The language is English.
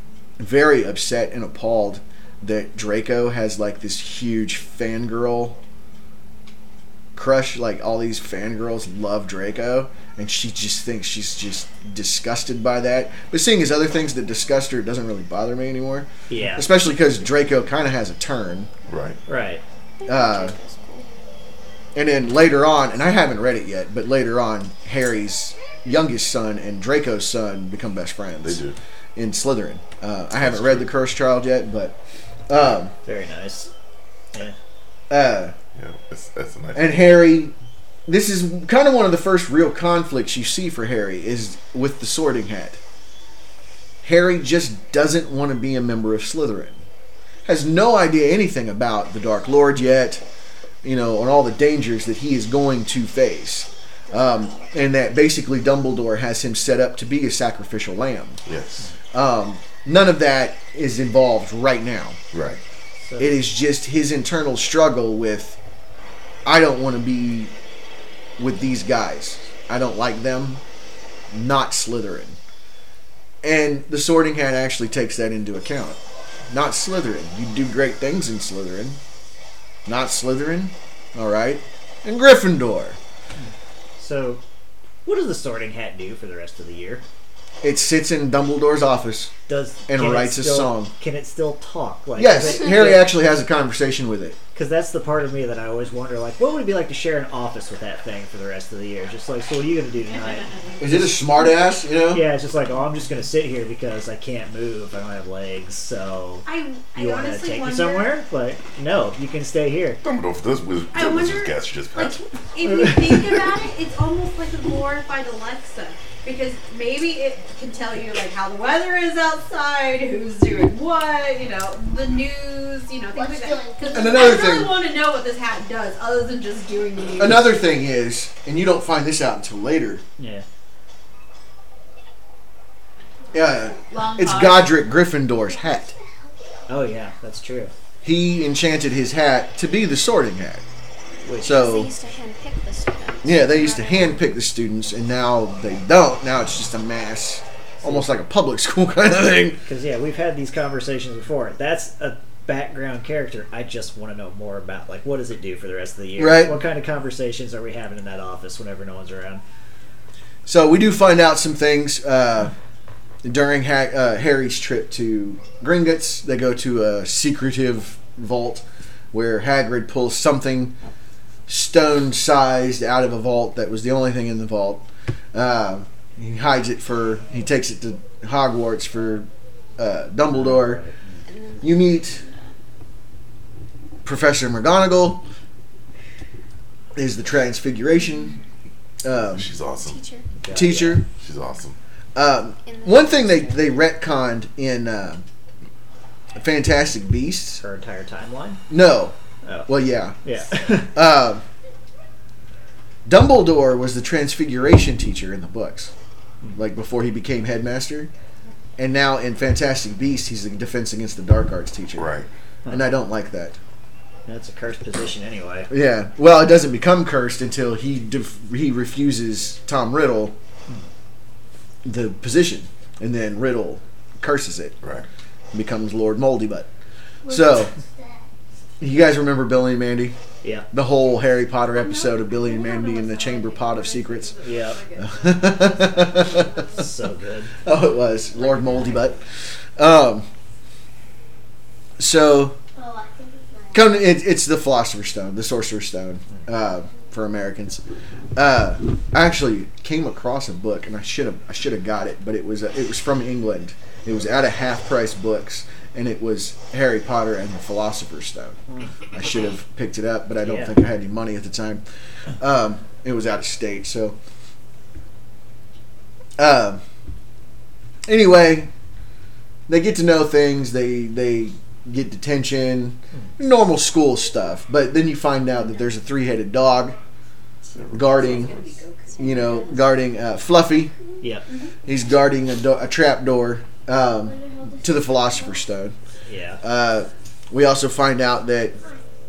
very upset and appalled that Draco has like this huge fangirl crush. Like all these fangirls love Draco, and she just thinks she's just disgusted by that. But seeing his other things that disgust her it doesn't really bother me anymore, Yeah. especially because Draco kind of has a turn. Right. Right. Uh, Draco's cool. And then later on, and I haven't read it yet, but later on, Harry's youngest son and Draco's son become best friends. They do. in Slytherin. Uh, I haven't read The Cursed Child yet, but um, Very nice. Yeah. uh, Yeah. That's, that's a nice. and Harry. This is kind of one of the first real conflicts you see for Harry is with the Sorting Hat. Harry just doesn't want to be a member of Slytherin. Has no idea anything about the Dark Lord yet, you know, and all the dangers that he is going to face. Um, and that basically Dumbledore has him set up to be a sacrificial lamb. yes. Um, none of that is involved right now. Right. So, It is just his internal struggle with I don't want to be with these guys. I don't like them. Not Slytherin. And the Sorting Hat actually takes that into account. Not Slytherin. You do great things in Slytherin. Not Slytherin. All right. And Gryffindor. so, what does the Sorting Hat do for the rest of the year? It sits in Dumbledore's office. Does And can it writes a still- song. Can it still talk? Like Yes, Harry actually has a conversation with it. Because that's the part of me that I always wonder, like, what would it be like to share an office with that thing for the rest of the year? Just like, so what are you gonna do tonight? Is it a smart ass, you know? Yeah, it's just like, oh, I'm just gonna sit here because I can't move. I don't have legs. So I, I you want to honestly take wonder, me somewhere? Like, no, you can stay here. Dumbledore, this was I wonder, this gas just like, passed. if you think about it, it's almost like a glorified Alexa because maybe it can tell you like how the weather is outside, who's doing what, you know, the news, you know, things What's like doing- that. 'Cause And another I really thing- want to know what this hat does, other than just doing the news. Another thing is, and you don't find this out until later, Yeah. Yeah, Long it's pause. Godric Gryffindor's hat. Oh yeah, that's true. He enchanted his hat to be the sorting hat. Which They So used to handpick the students. yeah, they used to handpick the students, and now they don't. Now it's just a mass, almost like a public school kind of thing. Because yeah, we've had these conversations before. That's a background character. I just want to know more about. Like, what does it do for the rest of the year? Right. What kind of conversations are we having in that office whenever no one's around? So we do find out some things uh, during ha- uh, Harry's trip to Gringotts. They go to a secretive vault where Hagrid pulls something stone-sized out of a vault that was the only thing in the vault. Uh, he hides it for. He takes it to Hogwarts for uh, Dumbledore. You meet Professor McGonagall. Is the Transfiguration um, She's awesome. Teacher. Yeah, teacher? She's awesome. Um, In the one thing they they retconned in uh, Fantastic Beasts. Her entire timeline. No, Oh. well, yeah. Yeah. Um Dumbledore was the Transfiguration teacher in the books, like before he became headmaster, and now in Fantastic Beasts he's the Defense Against the Dark Arts teacher. Right. And I don't like that. That's a cursed position anyway. Yeah. Well, it doesn't become cursed until he def- he refuses Tom Riddle the position, and then Riddle curses it. Right. becomes Lord Moldy Butt. So, you guys remember Billy and Mandy? Yeah. The whole Harry Potter episode of Billy and Mandy in the Chamber Pot of Secrets? Yeah. oh, so good. it was. Lord Moldy Butt. Um, so, Oh, I think it's not. come it, it's the Philosopher's Stone, the Sorcerer's Stone uh, for Americans. Uh, I actually came across a book, and I should have I should have got it, but it was uh, it was from England. It was out of half price books, and it was Harry Potter and the Philosopher's Stone. I should have picked it up, but I don't Yeah. think I had any money at the time. Um, it was out of state, so Um, anyway, they get to know things. They they get detention, normal school stuff. But then you find out that there's a three-headed dog guarding, you know, guarding uh, Fluffy. Yep. He's guarding a, do- a trap door um, to the Philosopher's Stone. Yeah. Uh, we also find out that